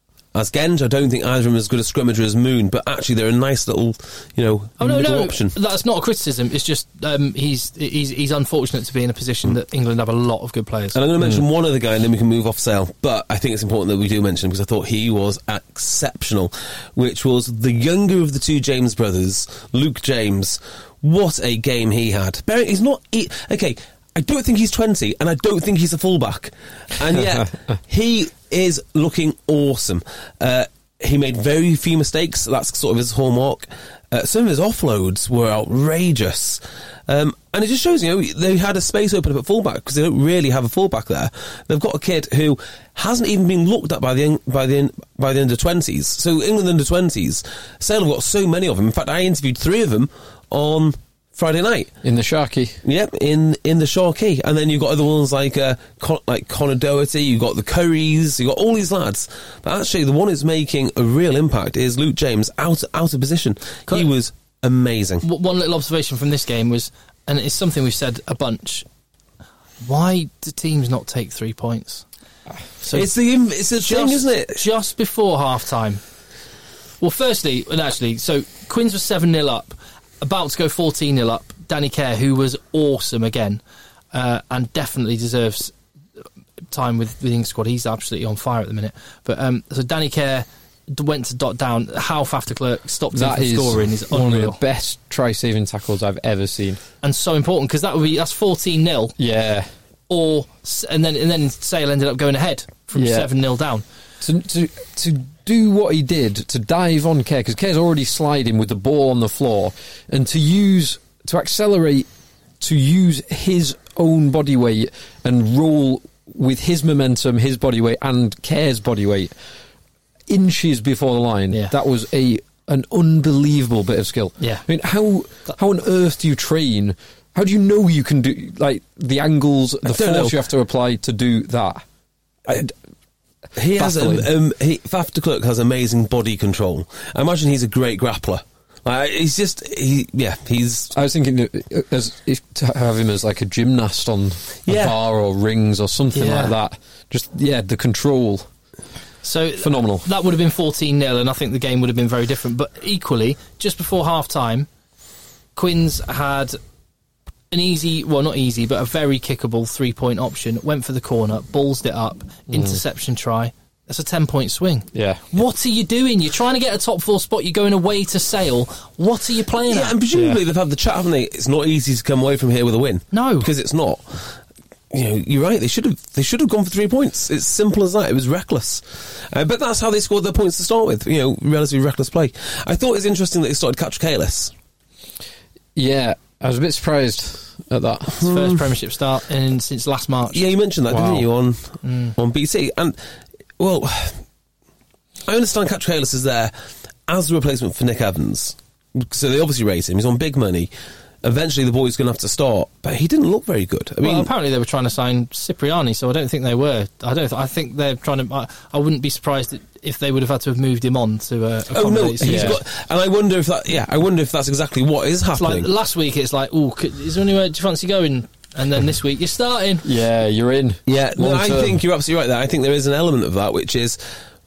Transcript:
as Genge. I don't think either of them is as good a scrummager as Moon. But actually, they're a nice little you know Oh no, middle no, option. that's not a criticism. It's just um, he's he's he's unfortunate to be in a position that England have a lot of good players. And I'm going to mention one other guy, and then we can move off Sale. But I think it's important that we do mention him because I thought he was exceptional, which was the younger of the two James brothers, Luke James. What a game he had! Bearing, he's not he, okay. I don't think he's 20, and I don't think he's a fullback, and yet he is looking awesome. Uh, he made very few mistakes. That's sort of his hallmark. Uh, some of his offloads were outrageous. Um, and it just shows, you know, they had a space open up at fullback because they don't really have a fullback there. They've got a kid who hasn't even been looked at by the by the by the under twenties. So England under twenties, Sale have got so many of them. In fact, I interviewed three of them on Friday night. in the Sharky. Yep, in in the Sharkey, and then you've got other ones like uh, Con- like Conor Doherty. You've got the Currys. You've got all these lads. But actually, the one who's making a real impact is Luke James out out of position. He was amazing. W- One little observation from this game was, and it's something we've said a bunch. Why do teams not take three points? So It's the inv- it's the thing, isn't it? Just before half time. Well, firstly, and actually, so Quinns was 7 0 up, about to go 14 0 up. Danny Kerr, who was awesome again, uh, and definitely deserves uh, time with the England squad. He's absolutely on fire at the minute. But um, so Danny Kerr d- went to dot down. Half after Clerk stopped That him from is scoring is one of the unreal. best try saving tackles I've ever seen. and so important because that would be that's 14 0 Yeah. or s- and then and then Sale ended up going ahead from Yeah. seven 0 down. to to to do what he did to dive on Kerr because Kerr's already sliding with the ball on the floor, and to use to accelerate to use his own body weight and roll with his momentum, his body weight, and Kerr's body weight inches before the line. Yeah. That was a an unbelievable bit of skill. Yeah. I mean, how how on earth do you train? How do you know you can do like the angles, the force don't know. you have to apply to do that? I- He has um, Baffling. um, he, Faf de Klerk has amazing body control. I imagine he's a great grappler. Like, he's just he yeah he's I was thinking that, as if to have him as like a gymnast on a Yeah. bar or rings or something Yeah. like that. Just yeah, the control. So Phenomenal. That would have been 14 0, and I think the game would have been very different. But equally, just before half time, Quinns had an easy, well, not easy, but a very kickable three point option. Went for the corner, ballsed it up, interception try. That's a 10 point swing. Mm. Yeah. What are you doing? You're trying to get a top four spot, you're going away to sale. What are you playing Yeah, at? and presumably they've had the chat, haven't they? It's not easy to come away from here with a win. No. because it's not. You know, you're right. They should have. They should have gone for three points. It's simple as that. It was reckless, uh, but that's how they scored their points to start with. You know, relatively reckless play. I thought it was interesting that they started Catch Kalis. Yeah, I was a bit surprised at that. First Premiership start in, since last March. Yeah, you mentioned that, Wow. didn't you, on on BT? And well, I understand Catch Kalis is there as a replacement for Nick Evans, so they obviously raise him. He's on big money. Eventually, the boy's going to have to start, but he didn't look very good. I mean, well, apparently they were trying to sign Cipriani, so I don't think they were. I don't. I think they're trying to. I, I wouldn't be surprised if they would have had to have moved him on to. Uh, Oh no, accommodate he's Cipriani. got. And I wonder if that. Yeah, I wonder if that's exactly what is It's like happening. last week. It's like, oh, is there anywhere? Do you fancy going? And then this week you're starting. Yeah, you're in. yeah, no, Long I term. think you're absolutely right. There, I think there is an element of that, which is,